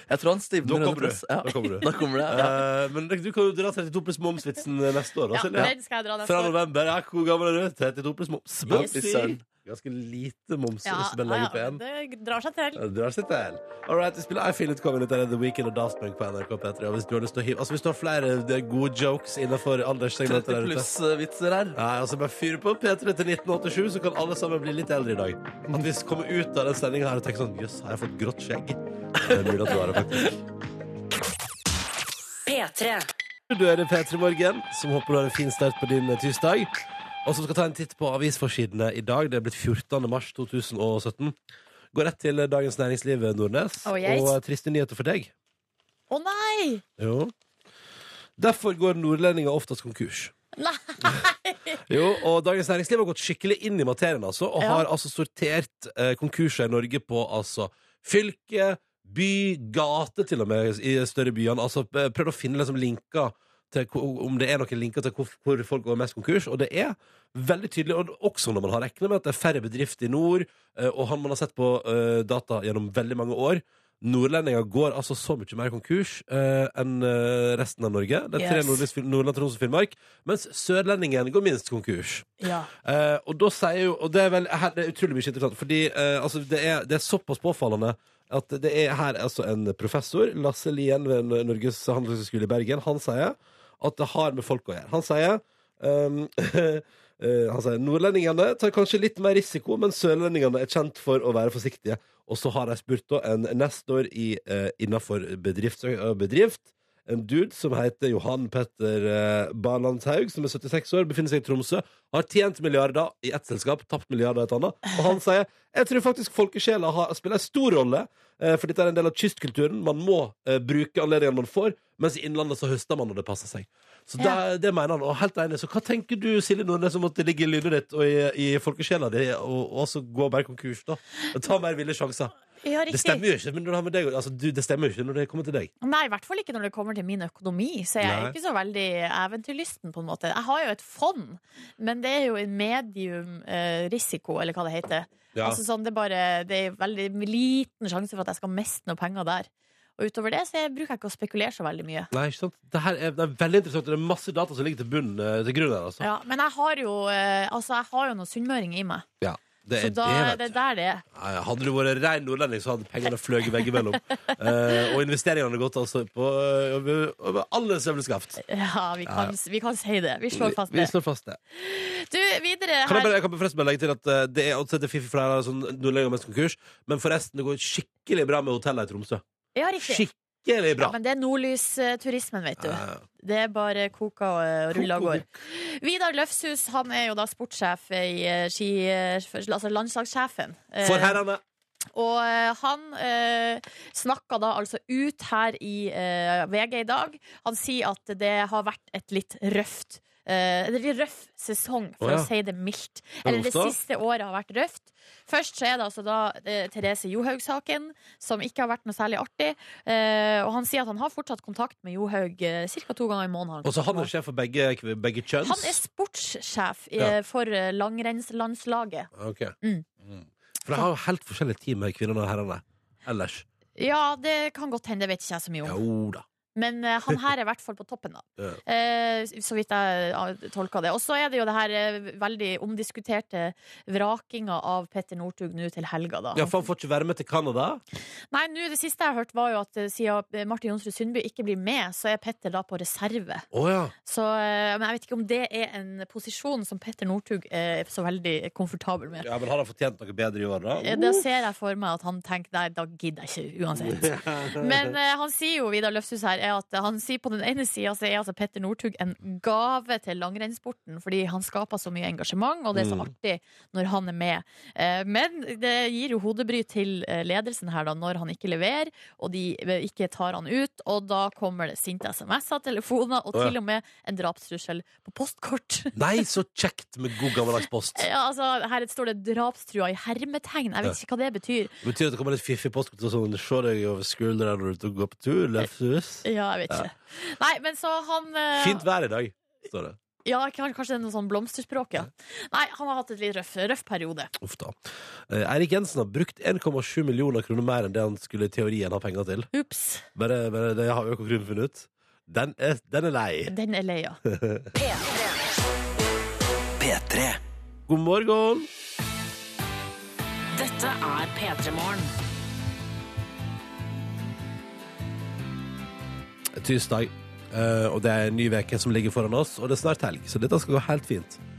Jeg tror han Da stivner kommer du. press. Ja. Da kommer du. Da kommer det. Ja. Eh, men du kan jo dra 32 pluss moms-vitsen eh, neste år. Da, Ja, Silje. den skal jeg dra neste Fra år. november. Ja, hvor gammel er du? 32 pluss moms. Yes. Fy søren. Ganske lite moms. Ja, hvis du bare ja, legger på en. det drar seg til. Ja, Det drar seg til. All right, vi spiller I Feel It Coming Ut av The Weekend og Daft Punk på NRK P3. Og hvis du har lyst til å hive Altså, hvis du har flere eh, gode jokes innenfor alderssegmentet 30 der ute pluss-vitser her. Nei, altså bare fyr på P3 til 1987, så kan alle sammen bli litt eldre i dag. At vi kommer ut av den sendinga her og tenker sånn Jøss, har jeg fått grått skjegg? Det er mulig at du har det, faktisk. P3. Du er det P3 Morgen, som håper du har en fin start på din eh, tirsdag. Og som skal ta en titt på avisforsidene i dag. Det er blitt 14. mars 2017. Går rett til eh, Dagens Næringsliv, eh, Nordnes. Oh, yes. Og eh, triste nyheter for deg. Å nei! Jo. Derfor går nordlendinger oftest konkurs. Nei. Jo, og Dagens Næringsliv har gått skikkelig inn i materien altså, og Ja. har altså sortert eh, konkurser i Norge på altså, fylke, by, gate til og med i de større byene. Altså, eh, prøvd å finne liksom, linker til, ko- om det er noen linker til hvor, hvor folk går mest konkurs. Og det er veldig tydelig, og også når man har regnet med at det er færre bedrifter i nord, eh, og han man har sett på eh, data gjennom veldig mange år. Nordlendinger går altså så mye mer konkurs eh, enn eh, resten av Norge. Det er tre Yes. nordlys- Nordland, Troms og Finnmark. Mens sørlendingen går minst konkurs. Ja. Eh, og da sier jo Og det er, vel, her, det er utrolig mye interessant, fordi eh, altså, det, er, det er såpass påfallende at det er her altså en professor, Lasse Lien ved N- Norges handelshøyskole i Bergen, han sier at det har med folk å gjøre. Han sier um, eh, Han sier nordlendingene tar kanskje litt mer risiko, men sørlendingene er kjent for å være forsiktige. Og så har de spurt da en nestor i, eh, innenfor bedrift, ø, bedrift. En dude som heter Johan Petter eh, Barlandshaug, som er 76 år, befinner seg i Tromsø. Har tjent milliarder i ett selskap, tapt milliarder i et annet. Og han sier jeg tror faktisk folkesjela har, spiller en stor rolle, eh, for dette er en del av kystkulturen. Man må eh, bruke anledningene man får, mens i Innlandet så høster man når det passer seg. Så Ja. det, det mener han. Og helt enig. Så hva tenker du, Silje Nordnes, om at det ligger i lynet ditt og i, i folkesjela di, og, og også gå mer konkurs, da? Ta mer ville sjanser. ja, riktig. Det stemmer jo ikke, men når det, har med deg, å- altså, du, det stemmer jo ikke når det kommer til deg. Nei, i hvert fall ikke når det kommer til min økonomi. Så jeg er Nei. ikke så veldig eventyrlysten, på en måte. Jeg har jo et fond, men det er jo en medium eh, risiko, eller hva det heter. Altså sånn, det, er bare, det er veldig liten sjanse for at jeg skal miste noe penger der. Og utover det så jeg bruker jeg ikke å spekulere så veldig mye. Nei, ikke sant? Det her er, det er veldig interessant, og det er masse data som ligger til, bunn, eh, til grunn her. Altså. Ja, men jeg har jo, eh, altså, jeg har jo noen sunnmøringer i meg. Det Så er da det, er vet du. det der det er. Nei, Hadde du vært rein nordlending, så hadde pengene fløyet veggimellom. Eh, og investeringene hadde gått altså på eh, over, over alle søvnskaft. Ja, vi kan, vi kan si det. Vi slår fast Vi, vi det. slår fast det. Du, videre Kan jeg, bare, her. jeg kan forresten bare legge til at eh, det er åtte til fiffi for her, sånn nordlending mest konkurs, men forresten, det går skikkelig bra med hotellene i Tromsø. Ja, riktig. Skikkelig Ja, bra! men det er nordlysturismen, vet du. Eh, Det er bare koka og rulla og går. Vidar Løfshus han er jo da sportssjef i eh, ski... eh, Altså landslagssjefen. Eh, for herrene Og eh, han eh, snakka da altså ut her i eh, VG i dag. Han sier at det har vært et litt røft eh, en litt røff sesong, for Å, ja. å si det mildt. Eller det Hvorfor? siste året har vært røft. Først så er det altså da eh, Therese Johaug-saken, som ikke har vært noe særlig artig. Eh, og han sier at han har fortsatt kontakt med Johaug eh, ca. to ganger i måneden. Og så han er sjef for begge, begge kjønns. Han er sportssjef eh, Ja. for eh, langrennslandslaget. Ok. Mm. Mm. For de har jo helt forskjellige team, kvinnene og herrene. Ellers. Ja, det kan godt hende, det vet ikke jeg så mye om. Jo da. Men eh, han her er i hvert fall på toppen, da. Ja. Eh, så vidt jeg uh, tolka det. Og så er det jo det her eh, veldig omdiskuterte vrakinga av Petter Northug nå til helga, da. Ja, for han får ikke være med til Canada. Nei, nå det siste jeg hørte, var jo at eh, siden Martin Jonsrud Sundby ikke blir med, så er Petter da på reserve. Å ja. Så eh, Men jeg vet ikke om det er en posisjon som Petter Northug er så veldig komfortabel med. ja. Men har han fortjent noe bedre i år, da? Eh, Da ser jeg for meg at han tenker Nei, da gidder jeg ikke uansett. Men eh, han sier jo Vidar Løfshus her er at han sier på den ene sida så er altså Petter Northug en gave til langrennssporten fordi han skaper så mye engasjement, og det er så Mm. artig når han er med. Eh, Men det gir jo hodebry til eh, ledelsen her da når han ikke leverer, og de eh, ikke tar han ut, og da kommer det sinte SMS-er, telefoner og Å, ja. til og med en drapstrussel på postkort. Nei, så kjekt med god gammeldags post. Ja, altså, her står det 'drapstrua' i hermetegn. Jeg vet ikke hva det betyr. Det betyr at det kommer litt fiffig postkort og sånn Se deg over skulderen når du går på tur. Løfthus. Ja, jeg vet ikke. Nei, men så han eh, Fint vær i dag, står det. Ja, kan- kanskje det er noe sånn blomsterspråk, ja. Nei, han har hatt et litt røff, røff periode. Uff da. Eh, Eirik Jensen har brukt 1,7 millioner kroner mer enn det han skulle i teorien ha penger til. Ups. Bare, bare det har Økokrim funnet ut. Den er, den er lei. Den er lei, ja. P3. God morgen! Dette er P3 Morgen. tirsdag. eh, og det er en ny veke som ligger foran oss, og det er snart helg. Så dette skal gå helt fint.